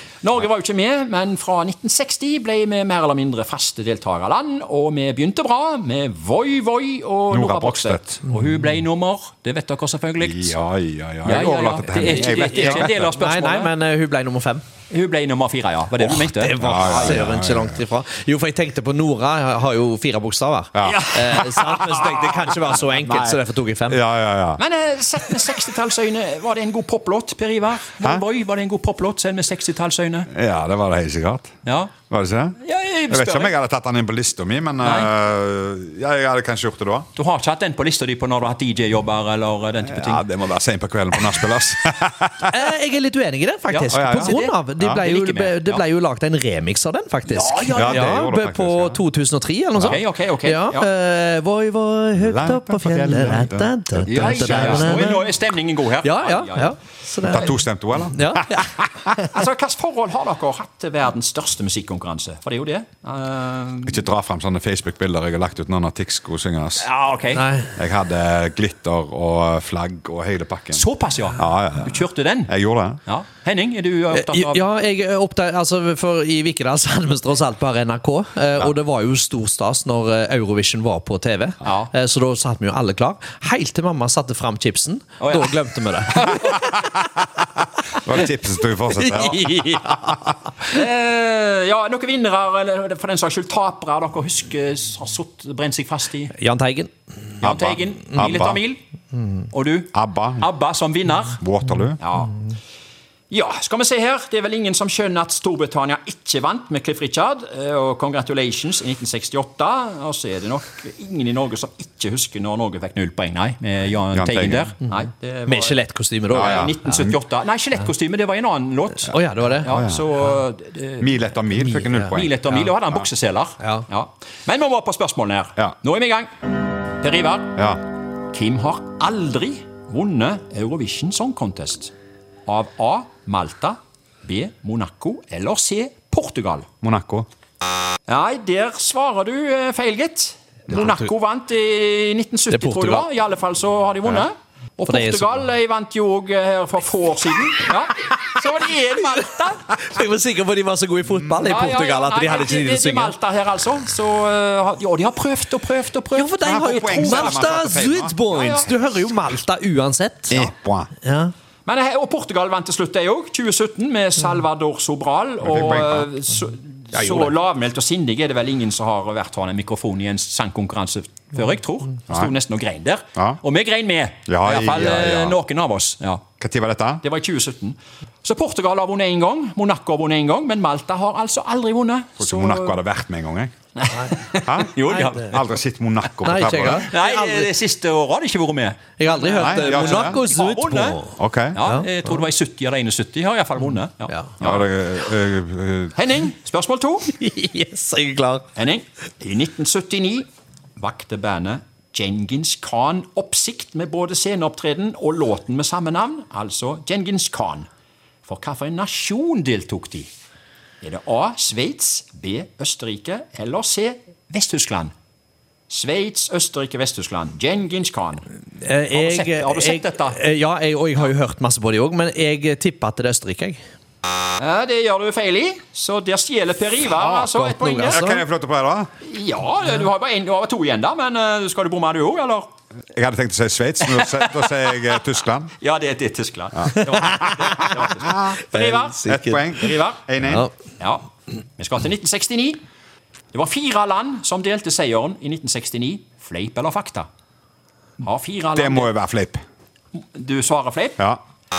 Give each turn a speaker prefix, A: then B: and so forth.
A: Norge var jo ikke med, men fra 1960 ble vi mer eller mindre faste deltakerland, og vi begynte bra med Voi Voi og
B: Nora
A: Nora Brokstedt. Og hun ble nummer, det vet dere selvfølgelig.
B: Ja, ja, ja.
A: Ja,
B: Jeg
A: ja, ja.
B: overlater til
A: Det er
B: henne.
A: ikke,
B: Jeg
A: det
B: vet
A: er ikke en del av
C: Nei, nei,
A: spørsmålet.
C: men eh, hun ble nummer fem.
A: Hun ble nummer fire, ja. Var det du mente?
C: Det var
B: Ja, ja, ja, ja,
C: søren ikke langt ifra. Jo, for jeg tenkte på Nora har jo fire bokstaver.
B: Ja.
C: Eh, sant? Men så tenkte jeg det kan ikke være så enkelt,
A: Nei.
C: så derfor tok jeg fem.
B: Ja, ja, ja.
A: Men eh, sett med 60-tallsøyne, var det en god poplåt, Per Ivar? Voi
B: Hæ?
A: Voi, var det en god poplåt, sett med 60-tallsøyne?
B: Ja, det var det helt sikkert.
A: Ja.
B: Var det ikke det?
A: Ja, jeg
B: jeg vet
A: spør
B: ikke om
A: deg.
B: jeg hadde tatt den inn på lista mi, men
A: Nei.
B: øh, ja, jeg hadde kanskje gjort det da.
A: Du har ikke hatt den på lista di på når du har hatt DJ-jobber eller eh, den type ting?
B: Ja, Det må være sent på kvelden på nachspiel, ass.
C: Eh, jeg er litt uenig i det, faktisk.
B: Ja, ja, ja.
C: På grunn av, de
B: Ja,
C: ble
A: det
C: jo,
A: liker vi.
C: det ble
A: Ja.
C: jo laget en remix av den, faktisk.
A: Ja, ja, ja.
B: Ja, det gjorde det
C: På
B: faktisk,
C: 2003, eller noe sånt.
A: Ok, ok, ok,
C: Ja,
A: ja.
C: eh, Voi, voi, høyt
B: Langt
C: opp på
B: opp på fjellet,
C: fjellet da, da, da,
A: Ja, ja, ja.
C: da,
A: Nå er- Nå
C: da, da.
A: er stemningen god her.
C: Ja, ja,
A: Ai, ai, ai.
C: ja. Så det
B: Tatt to stemt òg, eller?
C: ja. ja.
A: Altså, Hvilket forhold har dere hatt til verdens største musikkonkurranse? For det er jo det. Eh,
B: Ikke dra fram sånne Facebook-bilder jeg har lagt ut nå når Tixco synger. ass.
A: ja, ok.
C: Nei.
B: Jeg hadde glitter og flagg og hele pakken.
A: Såpass, ja.
B: Ja, ja, ja.
A: Du kjørte den?
B: Jeg gjorde det.
A: Ja. Henning, er du opptatt av
C: Eh, Ja, jeg er opptatt, altså for I Vikedal så hadde vi tross alt bare NRK, eh, og det var jo stor stas når eh, Eurovision var på TV.
A: Ja.
C: Eh, Så da satt vi jo alle klar. Helt til mamma satte fram chipsen.
A: Å, ja.
C: Da glemte vi det.
B: Det var tipset til å fortsette. Ja.
A: Eh, Ja, noen vinnere, eller for den saks skyld tapere, dere husker har sutt, brent seg fast i?
C: Jan Teigen.
A: Jan Teigen,
B: Abba. Mm.
A: mil etter mil. Og du?
B: ABBA.
A: Abba som vinner.
B: Waterloo.
A: Ja. ja, skal vi se her. Det er vel ingen som skjønner at Storbritannia ikke vant med Cliff Richard eh, og Congratulations i 1968. Og så er det nok ingen i Norge som ikke husker når Norge fikk null poeng, nei. Med Jan,
B: Jan
A: Teigen
B: Teigen.
A: der. Nei, det var,
C: Med skjelettkostyme, da.
A: Ja,
B: ja.
A: 1978. Nei, skjelettkostyme, det var en annen låt.
C: Å ja, det var det.
A: Ja, så eh, det-
B: Mil etter mil fikk jeg null poeng.
A: Mil etter mil. Og hadde han bukseseler.
C: Ja.
A: Ja. Men vi må på spørsmålene her.
B: Ja.
A: Nå er vi i gang. Per Ivar,
B: Ja.
A: hvem har aldri vunnet Eurovision Song Contest? Av A. Malta, B. Monaco eller C. Portugal?
B: Monaco.
A: Nei, der svarer du eh, feil, gitt. Monaco vant i 1970,
C: Det er
A: tror jeg det var. I alle fall så har de vunnet. Og
C: For det er så
A: Portugal eh, vant jo òg her for få år siden. Ja. Så det er Malta.
C: Jeg var sikker på at de var så gode i fotball i
A: Ja, ja, ja.
C: Portugal at
A: Nei,
C: de hadde ikke tid til å
A: Det er
C: synge.
A: Malta her, altså. Så, eh, har- ja, de har prøvd og prøvd og prøvd.
C: Ja, for de har jo
B: poeng, så er det
C: Malta
B: Malta feil, da.
C: Zuidboinds! Du hører jo Malta uansett.
B: Eh, poeng.
C: Ja.
A: Men, eh, og Portugal vant til slutt, de òg. 2017
B: Mm.
A: med Salvador Sobral. Og
B: poeng, Mm.
A: eh, så,
B: Ja, jeg
A: så
B: gjorde det.
A: lavmælt og sindig er det vel ingen som har vært han en mikrofon i en sangkonkurranse før, jeg tror. Han sto nesten og grein der.
B: Mm. Ja.
A: Og vi grein med.
B: Ja,
A: Iallfall
B: ja, ja.
A: eh, noen av oss. Ja.
B: Når var dette?
A: Det var i 2017. Så Portugal har vunnet én gang, Monaco har vunnet én gang, men Malta har altså aldri vunnet.
B: Tror
A: Så-
B: ikke Monaco hadde vært med en gang, jeg. Hæ?
A: Jo, de har-
B: Jeg har Aldri sett Monaco på
C: Nei, ikke jeg
B: tavla.
C: heller.
A: Nei,
C: Jeg har aldri-
A: det siste året har de ikke vært med.
C: Jeg har aldri hørt
B: Nei,
C: eh,
B: jeg har ikke
C: Monacos
A: De har
C: ut på
A: vunnet.
B: Ok.
A: Ja, jeg tror det var i 70 eller 71. Har iallfall vunnet.
C: Ja.
A: Ja.
B: Ja, det, øh, øh,
A: Henning, spørsmål to.
C: Yes, jeg er klar.
A: Henning, i 1979 vakte bandet Genghis Khan oppsikt med både sceneopptreden og låten med samme navn, altså Genghis Khan. For hvilken nasjon deltok de? Er det A. Sveits, B. Østerrike eller C. Vest-Tyskland? Sveits, Østerrike, Vest-Tyskland. Genghis Khan.
C: Eh,
A: du sett-
C: jeg-
A: har du
C: jeg-
A: sett dette?
C: eh, Ja, jeg, og jeg har jo hørt masse på det òg, men jeg eh, tipper at det er Østerrike. jeg.
A: Ja, det gjør du feil i, så der stjeler Per Ivar altså
C: godt
A: et poeng.
C: nok,
A: der.
C: altså.
B: Kan jeg få lov til å prøve, da?
A: Ja, du har bare en, du har bare to igjen, da, men eh, skal du bomme du òg, eller?
B: Jeg hadde tenkt å si Sveits, men da sier- da sier jeg eh, Tyskland.
A: Ja, det, det er Tyskland. Det var- det var Tyskland. Per Ivar.
B: Ett poeng.
A: Riva.
B: 1-1.
C: Ja.
A: Ja. Vi skal til 1969. Det var fire land som delte seieren i 1969. Fleip eller fakta? Har fire
B: Det
A: land
B: må jo være fleip.
A: Du svarer fleip?
B: Ja.